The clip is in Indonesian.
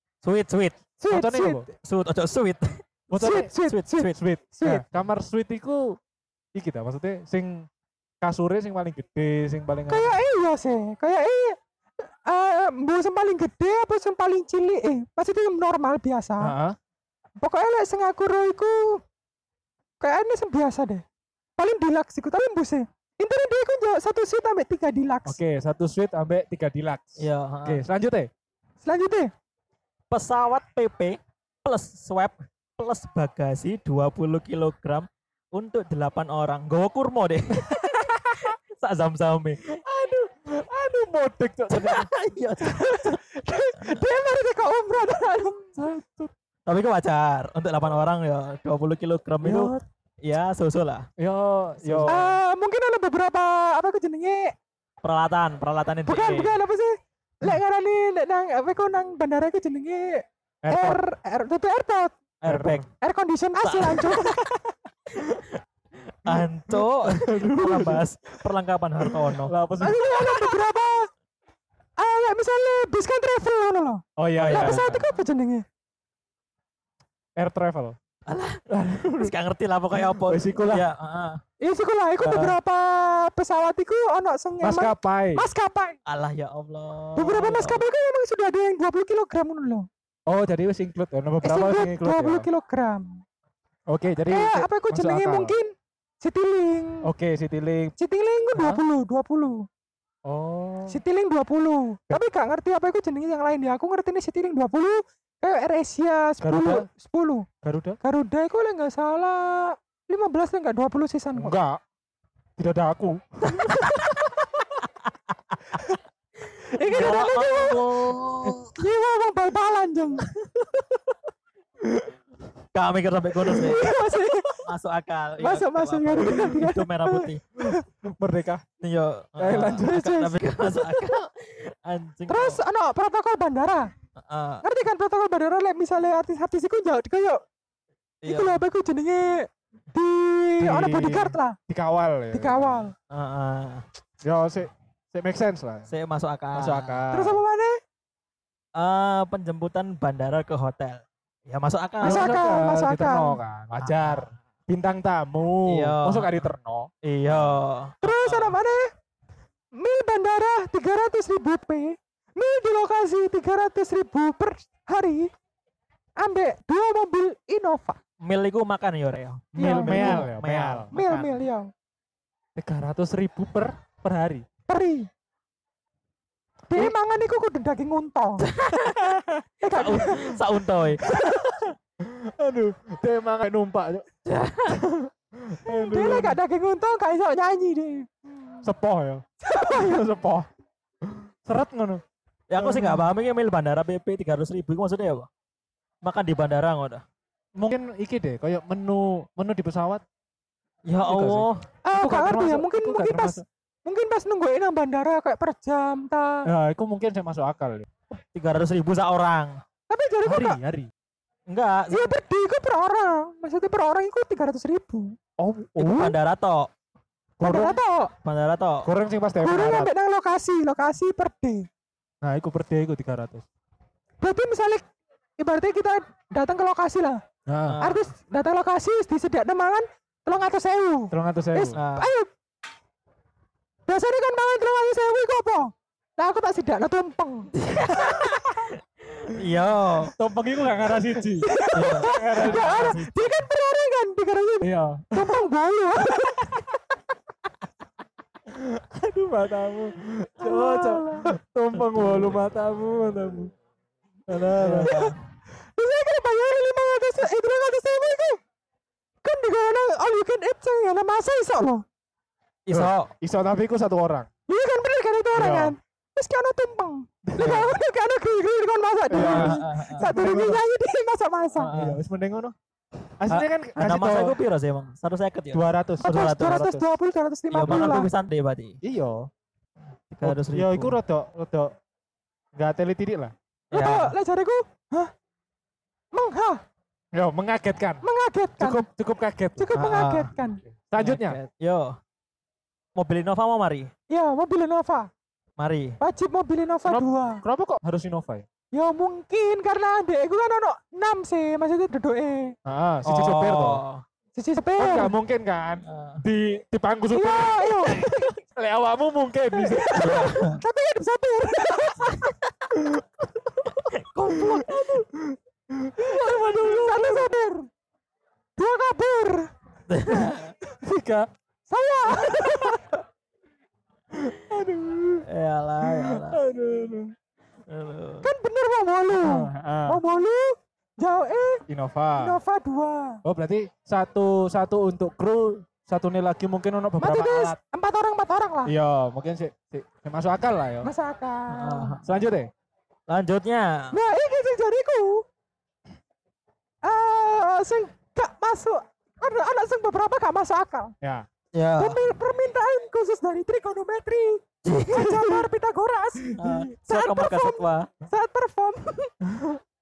sweet sweet. Suite, Motornya suite, apa? Sweet ojo sweet. Motornya suite, suite, Sweet sweet. suite. suite. suite. Suite. Nah, kamar suite iku iki ta maksudnya sing kasurnya sing paling gede, sing paling Kayak iya sih. Kayak iya. Eh, mbok sing paling gede apa sing paling cilik eh maksudnya normal biasa. Heeh. pokoknya lek sing aku ro iku kayaknya sing biasa deh paling deluxe iku tapi mbuse intinya dia iku njawab satu suit sampai tiga deluxe Oke, satu suite ambek tiga deluxe. Iya, Oke, heeh. selanjutnya. selanjutnya Pesawat PP plus swab plus bagasi 20 kg untuk 8 orang. Gowo kurma deh. Sak zam-zame. Aduh, modek cok. Iya. dia baru ke kan umroh Tapi itu wajar untuk 8 orang ya 20 kg itu ya susu lah. Yo, yo. Eh, mungkin ada beberapa apa ke jenenge Peralatan, peralatannya bukan dhewe. bukan apa sih lek ngarani lek nang apa iku nang bandara iku jenenge air Airport. air tapi airport airbag. air condition AC lanjut Anco malah bahas perlengkapan Hartono. Lah, apa sih? maksudnya ada beberapa eh lek misalnya bis kan travel ngono loh Oh iya, iya. lek pesawat iku apa jenenge Air travel. Terus gak ngerti lah pokoknya apa. Wes iku lah. Ya, heeh. Iya sih lah, iku Ah. beberapa pesawat iku ono Iya, sing emang Eh. Maskapai. maskapai. Alah ya Allah. Beberapa Ya maskapai iku emang sudah ada yang 20 kg ngono lho. Eh, Oh, jadi wis include ya. Nomor berapa wis Singkat include ya? 20 kg. Oke, jadi Eh, si- apa iku masuk jenenge akal. mungkin Citilink. Oke, Citylink. Citilink ku Hah? 20, 20. Oh. Citilink 20 Tapi gak ngerti apa iku jenenge yang lain ya. Aku ngerti ini Citilink 20 kayak Air Asia 10, 10. Garuda? Garuda iku lek enggak salah 15 lek enggak 20 sisan kok. Enggak. Tidak ada aku. Iki ada Ya Allah. iki wong bal-balan jeng. Gak mikir sampai kono sih. Masih Masuk akal. Ya, Masuk, gak masuk, apa-apa. ngerti, ngerti. Itu merah putih. Merdeka. Iya. Eh, lanjut, Jess. Tapi masuk akal. Anjing. Terus ono protokol bandara. Heeh, ngerti kan protokol bandara lek misalnya artis-artis iku jauh dikoyo iya. iku lho apa iku jenenge di Di- ono bodyguard lah Dikawal ya. dikawal Heeh. Ya, si si make sense lah. Saya masuk akal. Masuk akal. terus apa mana Eh, penjemputan bandara ke hotel. Ya masuk akal. Masuk akal, masuk akal. Diterno kan. Wajar. Bintang tamu. Iya. Masuk gak diterno. Iya. terus ono mana mil bandara 300.000 ribu p mie di lokasi 300 ribu per hari ambek dua mobil Innova Iya, Mil iku makan ya Rek. Mil, meal, ya, meal. meal. mil Makan. mil yang 300 ribu per per hari. peri dia mangan iku kudu daging unta eh gak Saun- Sauntoy. Aduh, dia emang kayak numpak. Cuk. Aduh. dia lek gak daging unta gak iso nyanyi dia sepoh ya. sepoh. Seret ngono. Ya aku sih nggak paham ini mil bandara PP 300 ribu itu maksudnya apa? Makan di bandara ngono. Mungkin iki deh, kayak menu menu di pesawat. Ya Iya gak sih? Allah. ah Iku gak ngerti ya termasuk- mungkin iku gak mungkin pas termasuk. mungkin pas nungguin nang bandara kayak per jam ta Ya, itu mungkin saya masuk akal. ya. 300 ribu seorang. tapi jadi kok Hari, gak hari. Enggak, iya per di iku per orang maksudnya per orang iku 300 ribu Oh, itu kan oh. bandara tok. Padahal Goreng, tau Bandara tok. goreng sing pas dia Guru mendarat. sampai nang lokasi, lokasi per day. Nah, itu per day itu 300. Berarti misalnya ibaratnya kita datang ke lokasi lah. Nah, Ah. Artis datang lokasi disediakno mangan 300 300.000. Wis, sewu. Ah. ayo. Biasanya kan mangan 300.000 iku apa? Lah aku tak sedakno tumpeng. Iya. Tompeng itu gak ngarah siji. Ya ada, dia kan per orang kan 300.000 Iya. tumpeng bolu. Aduh matamu. Cocok. Tumpeng walu matamu, matamu. Nah, Alah, alah. Bisa kira bayar 500 eh 300.000 iku. Kan di kono all you can eat sing ana masa iso loh. Iso. Iso tapi ku satu orang. Iya kan bener kan itu orang Iya. kan. Terus kan tumpeng. Lah kamu tuh kan gini kan masak dulu. Satu lagi nyanyi dia masak-masak. Iya, wis mending ngono. Aslinya kan Ada masa kasih tau itu Nah, piro sih emang? 150 ya. 200. Apa 200, 220 250 Ya makan lah. tuh pisan deh berarti. Iya. 300 ribu. Ya iku rada rada enggak teli titik lah. Lah Ya. tau Iya. lah jariku. Hah? Meng ha, Yo, mengagetkan. mengagetkan. Cukup cukup kaget. Nah, Kan. Cukup Ah, ah. mengagetkan. Selanjutnya. Yo. Mobil Innova mau mari. Ya, mobil Innova. Mari. Wajib mobil Innova Kenapa? 2. Kenapa kok harus Innova ya? Ya mungkin karena adek iku kan ono 6 sih, maksudnya duduke. Heeh, siji sopir toh. Sisi Kan sepeda. nggak mungkin kan Oh. Ah. di di pangku supir. Iya, iya. Lek awakmu mungkin bisa. Tapi kan sopir. Goblok. Satu sopir. Dua kabur. tiga. Saya. Yalah, yalah. Aduh. Aduh. Kan bener mau bolu. Ah, Mau bolu. Jauh eh Innova. Nova 2. Oh berarti satu satu untuk kru, satu nih lagi mungkin ono Mati beberapa guys. alat. Empat orang empat orang lah. Iya, mungkin sih sih- sih masuk akal lah ya. Masa akal. Ah. Selanjutnya, Lanjutnya. Nah ini sih jariku. Eh, sing gak masuk. Ada anak sing beberapa gak masuk akal. ya. Ya. Dan permintaan khusus dari trigonometri. Ajabar Pitagoras. Ah, Saat Saya kamar perform. kasatwa. saat perform